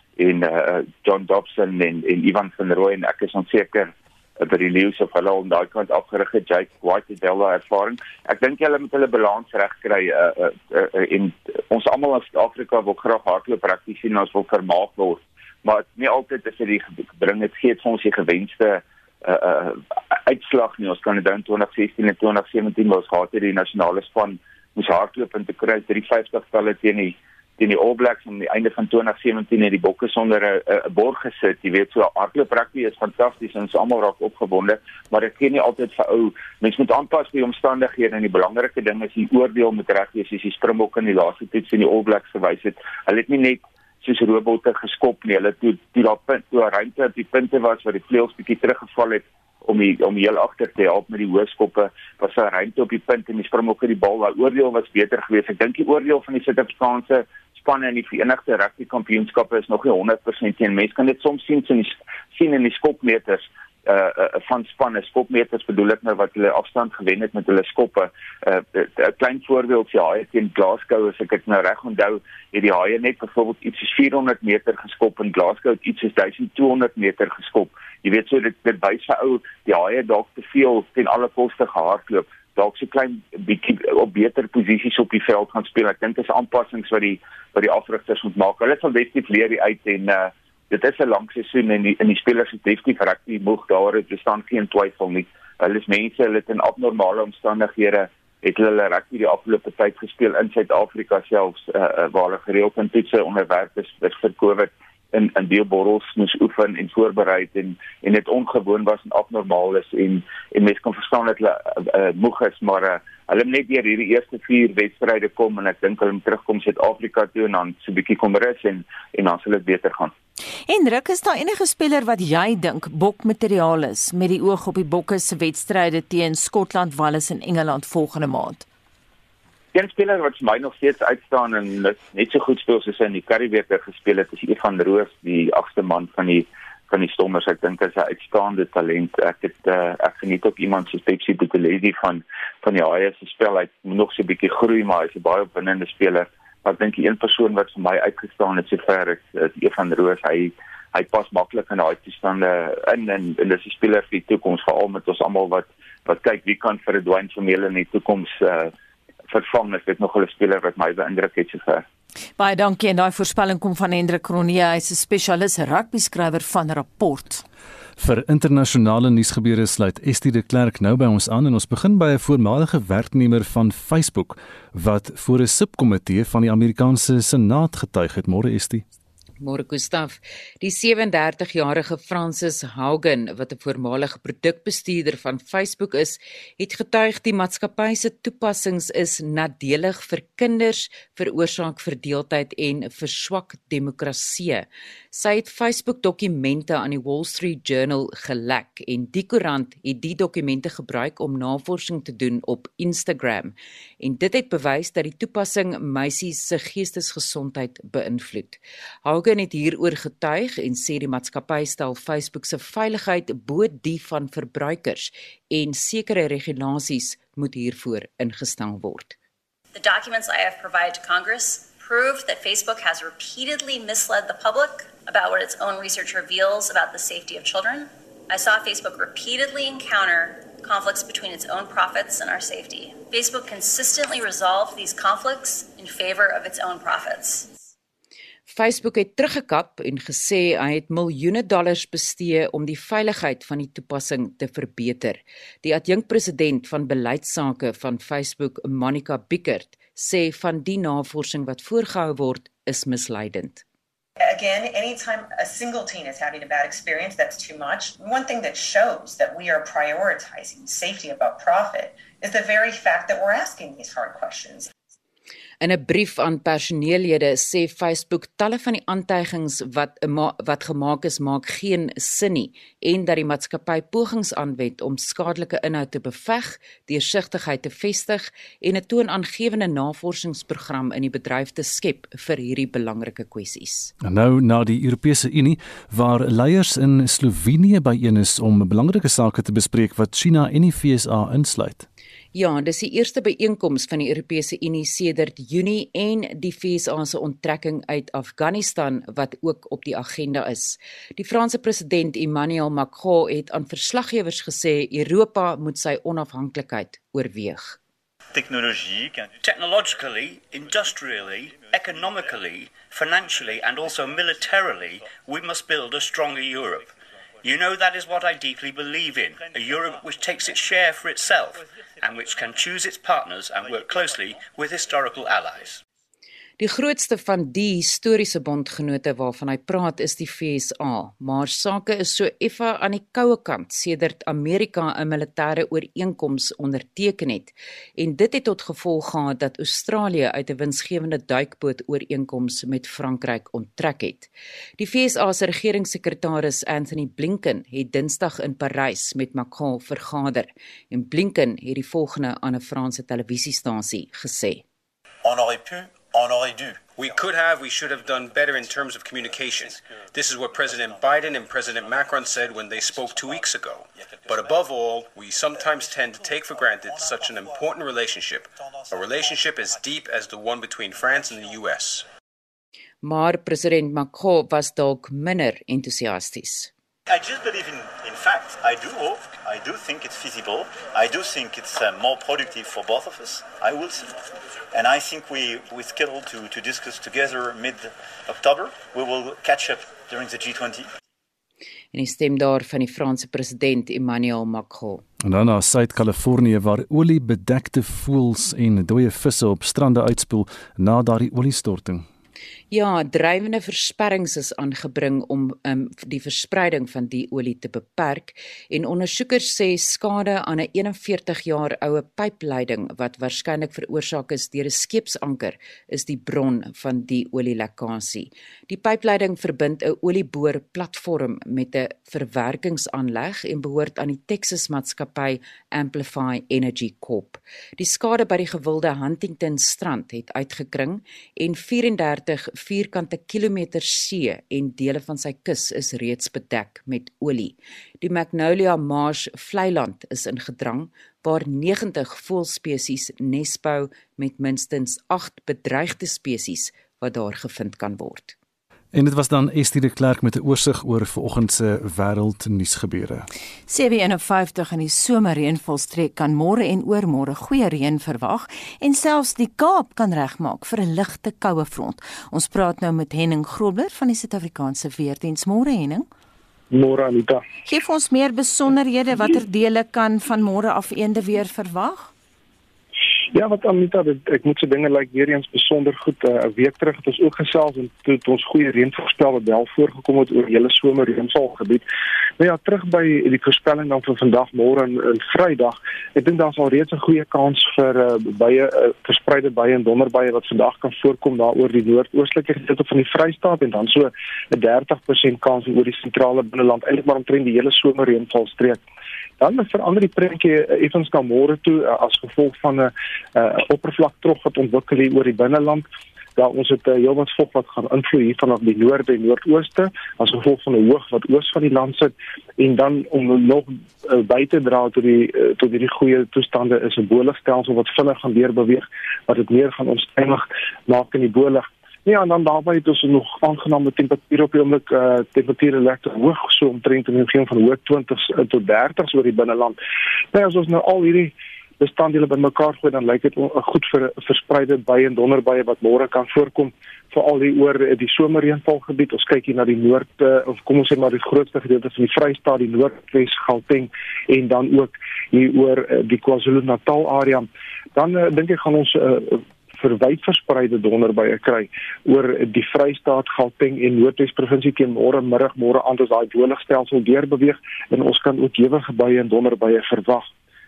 en uh, John Dobson en en Ivan van Rooi en ek is onseker by die Lions of hulle om daai kant afgerig het Jake White het wel ervaring. Ek dink hulle moet hulle balans regkry uh, uh, uh, en ons almal as Afrika wil graag hardloop prakties sien ons wil vermaak word maar nie altyd is dit bring dit gee ons die gewenste uh, uh, uitslag nie ons kan dit dan 2016 en 2017 was het die nasionale span moes hardloop en te kry 350 talle teen die teen die All Blacks aan die einde van 2017 het die Bokke sonder 'n borg gesit. Jy weet so hardloop rugby is fantasties en ons almal raak opgewonde, maar dit gee nie altyd vir ou. Mens moet aanpas by omstandighede en die belangrike ding is die oordeel moet reg wees as die Springbokke in die laaste toets in die All Blacks gewys het. Hulle het nie net soos robotte geskop nie. Hulle toe toe daar punt toe 'n ruimte op die punte was waar die vleuels bietjie teruggeval het om die, om heel agter te help met die hoëskoppe was 'n ruimte op die punt en die Springbokke die bal. Daai oordeel was beter geweest. Ek dink die oordeel van die Suid-Afrikaanse spanne in die Verenigde Rugby Kampioenskappe is nog nie 100% teen. Mense kan dit soms sien die sien in die skopmeters uh, uh van spanne skopmeters bedoel ek nou wat hulle afstand gewen het met hulle skoppe. 'n uh, 'n klein voorbeeld vir Haie teen Glasgow as ek dit nou reg onthou, het die Haie net byvoorbeeld iets soos 400 meter geskop en Glasgow het iets soos 1200 meter geskop. Jy weet so dit dit wys vir ou die Haie dalk te veel teen alle koste gehardloop dalk so klein bietjie op beter posisies op die veld gaan speel. Ek dink dit is aanpassings wat die wat die afrigters moet maak. Hulle sal definitief leer uit en uh dit is 'n lang seisoen en die in die spelers het definitief rugby moeg daar het bestaan geen twyfel nie. Hulle is mense, hulle het in abnormale omstandighede het hulle rugby die afgelope tyd gespeel in Suid-Afrika selfs uh, waar hulle gereeld in toetse onderwerp is vir COVID in in deelborrels moes oefen en voorberei en en dit ongewoon was en abnormaal is en en mense kan verstaan dat hulle uh, moeg is maar uh, hulle net deur hierdie eerste 4 wedstryde kom en ek dink hulle terugkom Suid-Afrika toe en dan so 'n bietjie kom rus en en dan sal dit beter gaan. En Ruk is daar enige speler wat jy dink bokmateriaal is met die oog op die bokke se wedstryde teen Skotland, Wales en Engeland volgende maand? Een speler wat vir my nog steeds uitstaan en net so goed speel soos hy in die Karibeker gespeel het, is Evan Roos, die agste man van die van die Stormers. Ek dink hy is 'n uitstaande talent. Ek het uh, ek geniet ook iemand soos Pepsi Buthelezi van van die Haie se spel. Hy moet nog so 'n bietjie groei, maar hy's 'n baie opwindende speler. Maar ek dink die een persoon wat vir my uitgestaan het sover is, is Evan Roos. Hy hy pas maklik in daai toestande in en, en dis 'n speler vir die toekoms veral met ons almal wat wat kyk wie kan vir 'n Dwayne Vermeulen in die toekoms uh, vervang is dit nog 'n speler wat my beïndruk het sover. Baie dankie en daai voorspelling kom van Hendrik Kronie, hy's 'n spesialis rugby skrywer van Rapport. Vir internasionale nuusgebeure sluit Estie de Klerk nou by ons aan en ons begin by 'n voormalige werknemer van Facebook wat voor 'n subkomitee van die Amerikaanse Senaat getuig het. Môre Estie. Môre Gustaf, die 37-jarige Francis Haugen wat 'n voormalige produkbestuurder van Facebook is, het getuig die maatskappy se toepassings is nadelig vir kinders, veroorsaak verdeeldheid en verswak demokrasie. Sy het Facebook dokumente aan die Wall Street Journal gelek en die koerant het die dokumente gebruik om navorsing te doen op Instagram. En dit het bewys dat die toepassing meisies se geestesgesondheid beïnvloed. Haugen Hogan het hieroor getuig en sê die maatskappy stel Facebook se veiligheid bo die van verbruikers en sekere regulasies moet hiervoor ingestel word. The documents I have provided to Congress prove that Facebook has repeatedly misled the public about what its own research reveals about the safety of children. I saw Facebook repeatedly encounter conflicts between its own profits and our safety. Facebook consistently resolved these conflicts in favor of its own profits. Facebook het teruggekap en gesê hy het miljoene dollars bestee om die veiligheid van die toepassing te verbeter. Die adjunkpresident van beleidsake van Facebook, Monica Bickert, sê van die navorsing wat voorgehou word, is misleidend. Again, anytime a single teen is having a bad experience, that's too much. One thing that shows that we are prioritizing safety above profit is the very fact that we're asking these hard questions. In 'n brief aan personeellede sê Facebook talle van die aantuigings wat wat gemaak is maak geen sin nie en dat die maatskappy pogings aanwend om skadelike inhoud te beveg, deursigtigheid te vestig en 'n toonaangewende navorsingsprogram in die bedryf te skep vir hierdie belangrike kwessies. Nou na die Europese Unie waar leiers in Slovenië byeen is om belangrike sake te bespreek wat China en die FSA insluit. Ja, dis die eerste byeenkoms van die Europese Unie sedert Junie en die FSA se onttrekking uit Afghanistan wat ook op die agenda is. Die Franse president Emmanuel Macron het aan verslaggewers gesê Europa moet sy onafhanklikheid oorweeg. Technologically, industrially, economically, financially and also militarily, we must build a stronger Europe. You know that is what I deeply believe in a Europe which takes its share for itself and which can choose its partners and work closely with historical allies. Die grootste van die historiese bondgenote waarvan hy praat is die FSA, maar sake is so effe aan die koue kant sedert Amerika 'n militêre ooreenkoms onderteken het. En dit het tot gevolg gehad dat Australië uit 'n winsgewende duikboot ooreenkoms met Frankryk onttrek het. Die FSA se regeringssekretaris Anthony Blinken het Dinsdag in Parys met Macron vergader en Blinken het die volgende aan 'n Franse televisiestasie gesê: On aurait pu on aurait dû. We could have, we should have done better in terms of communication. This is what President Biden and President Macron said when they spoke two weeks ago. But above all, we sometimes tend to take for granted such an important relationship, a relationship as deep as the one between France and the US. Maar president Macron was dalk minder entoesiasties. I just believe in in fact, I do hope, I do think it's feasible. I do think it's uh, more productive for both of us. I will see. And I think we, we scheduled to, to discuss together mid October. We will catch up during the G20. En die stem daar van die Franse president Emmanuel Macron. En dan na Suid-Kalifornië waar oliebedekte voëls en dooie visse op strande uitspoel na daardie oliestorting. Ja, drywende versperrings is aangebring om um, die verspreiding van die olie te beperk en ondersoekers sê skade aan 'n 41 jaar oue pypleiding wat waarskynlik veroorsaak is deur 'n skeepsanker is die bron van die olielekkasie. Die pypleiding verbind 'n olieboor platform met 'n verwerkingsaanleg en behoort aan die Texas maatskappy Amplify Energy Corp. Die skade by die gewilde Huntington strand het uitgekring en 34 vierkante kilometer see en dele van sy kus is reeds bedek met olie. Die Magnolia Marsh vlei-land is ingedrang waar 90 voëlspesies nesbou met minstens 8 bedreigde spesies wat daar gevind kan word. En dit was dan Estie de Klerk met 'n oorsig oor vanoggend se wêreldnuusgebeure. 751 in die somerreënvolstreek kan môre en oormôre goeie reën verwag en selfs die Kaap kan regmaak vir 'n ligte koue front. Ons praat nou met Henning Grobler van die Suid-Afrikaanse Weerdiens. Môre Henning. Môre Anita. Geef ons meer besonderhede watter dele kan van môre af eende weer verwag? Ja, wat Anita, dit, ek moet se dinge lyk like weer eens besonder goed. Eh, 'n uh, Week terug het ons ook gesels en toe het ons goeie reën voorspel wat wel voorgekom het oor hele somer reënval gebied. Nou ja, terug by die voorspelling dan vir vandag, môre en, en Vrydag. Ek dink daar's al reeds 'n goeie kans vir uh, baie uh, verspreide baie en donderbuie wat vandag kan voorkom daaroor die noordoostelike gedeelte van die Vrystaat en dan so 'n 30% kans oor die sentrale binneland, eintlik maar omtrent die hele somer reënval streek dan verander die prentjie effens na môre toe as gevolg van 'n uh, oppervlaktrog wat ontwikkel hier oor die binneland. Daar ons het uh, heelwat vog wat gaan invloei hier vanaf die noorde en noordooste as gevolg van 'n hoog wat oos van die land sit. En dan om nog uh, by te dra tot die uh, tot hierdie goeie toestande is 'n boligstelsel wat vinnig gaan weer beweeg wat dit meer gaan onstuimig maak in die bolig Ja, en dan daarbey het ons nog aangename temperature op die oomblik. Eh uh, temperature lekker hoog so omtrent in die omgewing van hoë 20s uh, tot 30s oor die binneland. Nou as ons nou al hierdie bestanddele bymekaar gooi dan lyk dit goed vir verspreide buie en donderbuie wat môre kan voorkom veral hier oor uh, die somerreënvalgebied. Ons kyk hier na die noord uh, of kom ons sê maar die grootste gedeelte van die Vrystaat, die Noordwes, Gauteng en dan ook hier oor uh, die KwaZulu-Natal area. Dan uh, dink ek gaan ons uh, vir wyd verspreide donderbuie kry oor die Vrystaat, Gauteng en Noordwes provinsie teen môre middag môre aan as daai droogstelsel deur beweeg en ons kan ook ewige buie en donderbuie verwag